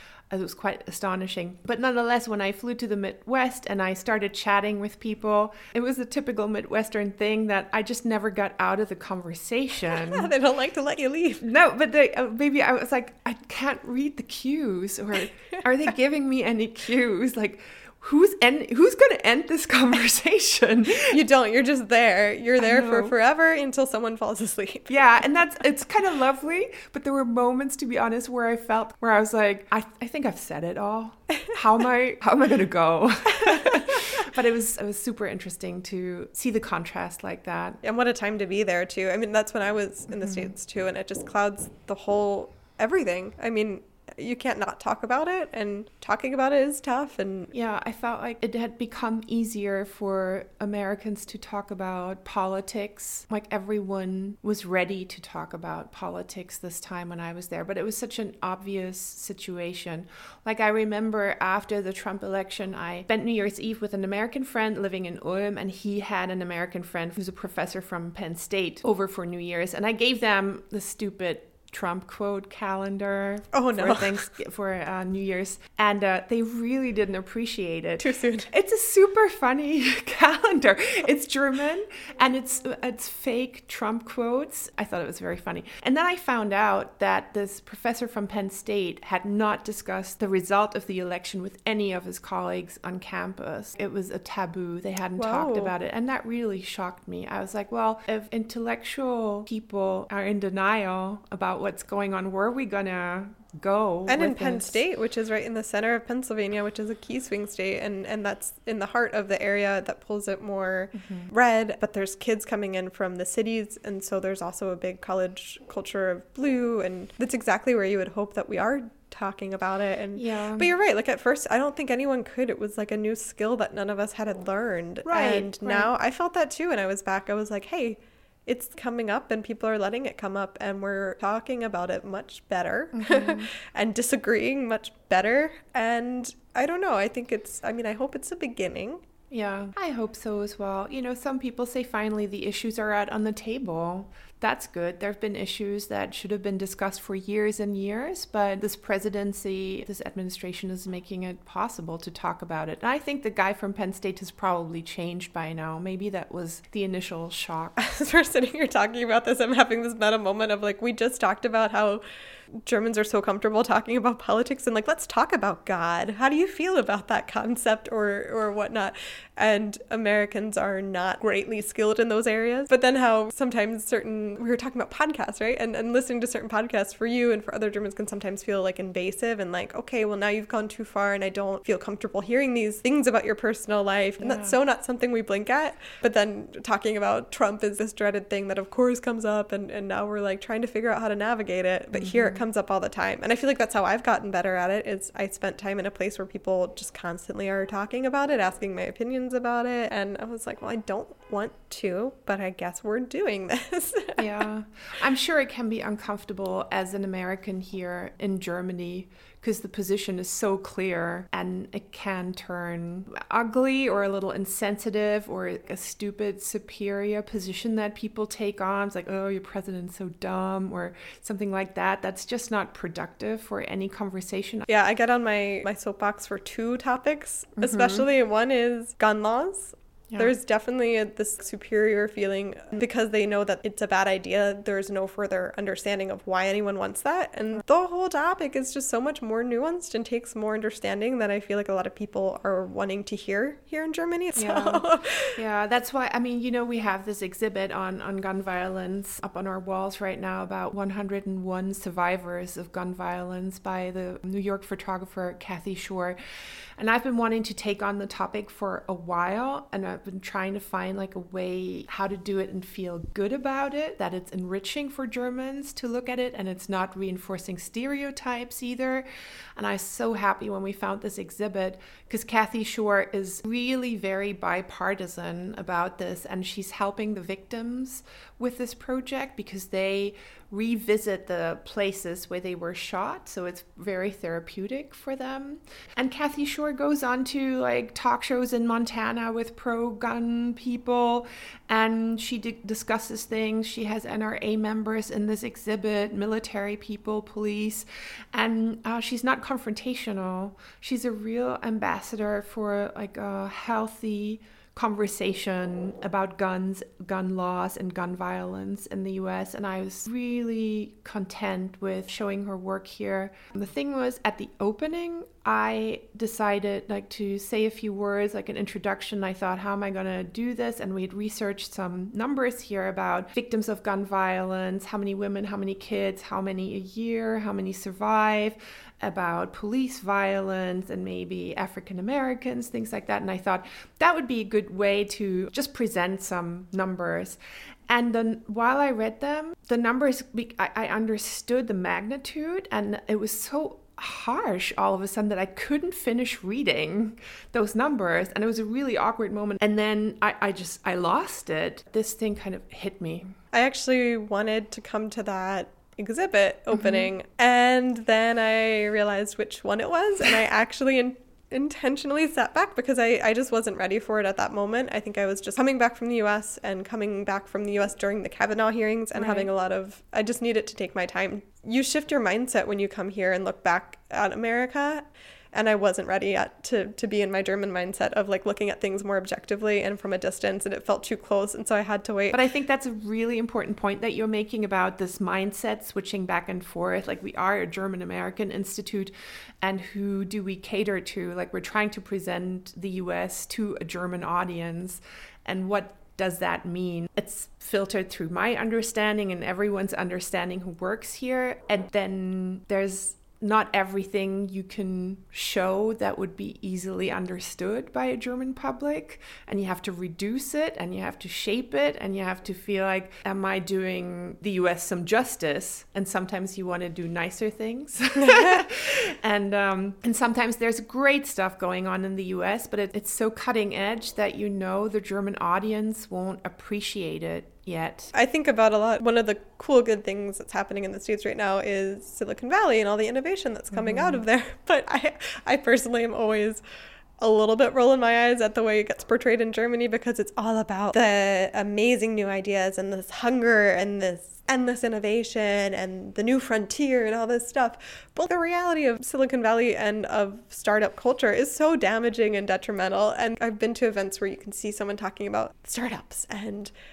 It was quite astonishing. But nonetheless, when I flew to the Midwest and I started chatting with people, it was a typical Midwestern thing that I just never got out of the conversation. they don't like to let you leave. No, but they, uh, maybe I was like, I can't read the cues, or are they giving me any cues? Like, who's end, who's going to end this conversation? You don't. You're just there. You're there for forever until someone falls asleep. yeah, and that's it's kind of lovely, but there were moments, to be honest, where I felt where I was like, I, I think I've said it all. How am I? How am I going to go? but it was it was super interesting to see the contrast like that. And what a time to be there too. I mean, that's when I was in the mm-hmm. states too, and it just clouds the whole everything. I mean, you can't not talk about it, and talking about it is tough. And Yeah, I felt like it had become easier for Americans to talk about politics. Like everyone was ready to talk about politics this time when I was there, but it was such an obvious situation. Like I remember after the Trump election, I spent New Year's Eve with an American friend living in Ulm, and he had an American friend who's a professor from Penn State over for New Year's, and I gave them the stupid Trump quote calendar Oh, for no. thanks for uh, New Year's, and uh, they really didn't appreciate it. too soon. It's a super funny calendar. It's German and it's it's fake Trump quotes. I thought it was very funny. And then I found out that this professor from Penn State had not discussed the result of the election with any of his colleagues on campus. It was a taboo. They hadn't talked about it, and that really shocked me. I was like, well, if intellectual people are in denial about what's going on, where are we gonna go. And in Penn it. State, which is right in the center of Pennsylvania, which is a key swing state, and, and that's in the heart of the area that pulls it more Mm-hmm. red. But there's kids coming in from the cities, and so there's also a big college culture of blue, and that's exactly where you would hope that we are talking about it. And Yeah. but you're right. Like at first, I don't think anyone could. It was like a new skill that none of us had learned. Right, And right. now I felt that too. And I was back. I was like, hey. It's coming up, and people are letting it come up, and we're talking about it much better Mm-hmm. and disagreeing much better. And I don't know. I think it's, I mean, I hope it's a beginning. Yeah, I hope so as well. You know, some people say finally the issues are out on the table. That's good. There have been issues that should have been discussed for years and years, but this presidency, this administration is making it possible to talk about it. And I think the guy from Penn State has probably changed by now. Maybe that was the initial shock. As we're sitting here talking about this, I'm having this meta moment of like, we just talked about how Germans are so comfortable talking about politics and like, let's talk about God. How do you feel about that concept or, or whatnot? And Americans are not greatly skilled in those areas. But then how sometimes certain, we were talking about podcasts, right? And, and listening to certain podcasts for you and for other Germans can sometimes feel like invasive and like, okay, well, now you've gone too far and I don't feel comfortable hearing these things about your personal life. And that's so not something we blink at. But then talking about Trump is this dreaded thing that, of course, comes up. And, and now we're like trying to figure out how to navigate it. But here it mm-hmm. comes up all the time. And I feel like that's how I've gotten better at it is I spent time in a place where people just constantly are talking about it, asking my opinions about it. And I was like, well, I don't want to, but I guess we're doing this. yeah. I'm sure it can be uncomfortable as an American here in Germany because the position is so clear and it can turn ugly or a little insensitive or a stupid superior position that people take on. It's like, oh, your president's so dumb or something like that. That's just not productive for any conversation. Yeah, I get on my, my soapbox for two topics, mm-hmm. especially one is gun laws. Yeah. There's definitely a, this superior feeling because they know that it's a bad idea. There's no further understanding of why anyone wants that. And the whole topic is just so much more nuanced and takes more understanding than I feel like a lot of people are wanting to hear here in Germany. So, Yeah. Yeah, that's why I mean, you know, we have this exhibit on on gun violence up on our walls right now about 101 survivors of gun violence by the New York photographer Kathy Shorr. And I've been wanting to take on the topic for a while and I've been trying to find like a way how to do it and feel good about it, that it's enriching for Germans to look at it and it's not reinforcing stereotypes either. And I was so happy when we found this exhibit because Kathy Shorr is really very bipartisan about this and she's helping the victims with this project because they revisit the places where they were shot so it's very therapeutic for them. And kathy shorr goes on to like talk shows in montana with pro-gun people and she di- discusses things. She has nra members in this exhibit military people police and uh, she's not confrontational. She's a real ambassador for like a healthy conversation about guns, gun laws, and gun violence in the US, and I was really content with showing her work here. The thing was, at the opening, I decided like to say a few words, like an introduction. I thought, how am I to do this? And we had researched some numbers here about victims of gun violence, how many women, how many kids, how many a year, how many survive, about police violence and maybe African Americans, things like that. And I thought that would be a good way to just present some numbers. And then while I read them, the numbers, I, understood the magnitude, and it was so harsh all of a sudden that I couldn't finish reading those numbers. And it was a really awkward moment. And then I, I just, I lost it. This thing kind of hit me. I actually wanted to come to that exhibit mm-hmm. opening and then I realized which one it was and I actually in- intentionally sat back because I, I just wasn't ready for it at that moment. I think I was just coming back from the US and coming back from the US during the Kavanaugh hearings and Right. having a lot of I just needed to take my time. You shift your mindset when you come here and look back at America and I wasn't ready yet to to be in my German mindset of like looking at things more objectively and from a distance and it felt too close and so I had to wait. But I think that's a really important point that you're making about this mindset switching back and forth. Like we are a German American institute, and who do we cater to? Like we're trying to present the US to a German audience. And what does that mean? It's filtered through my understanding and everyone's understanding who works here. And then there's not everything you can show that would be easily understood by a German public. And you have to reduce it and you have to shape it and you have to feel like, am I doing the US some justice? And sometimes you want to do nicer things. and, um, and sometimes there's great stuff going on in the US, but it, it's so cutting edge that you know the German audience won't appreciate it yet. I think about a lot. One of the cool, good things that's happening in the States right now is Silicon Valley and all the innovation that's coming mm-hmm. out of there. But I, I personally am always a little bit rolling my eyes at the way it gets portrayed in Germany because it's all about the amazing new ideas and this hunger and this endless innovation and the new frontier and all this stuff. But the reality of Silicon Valley and of startup culture is so damaging and detrimental. And I've been to events where you can see someone talking about startups and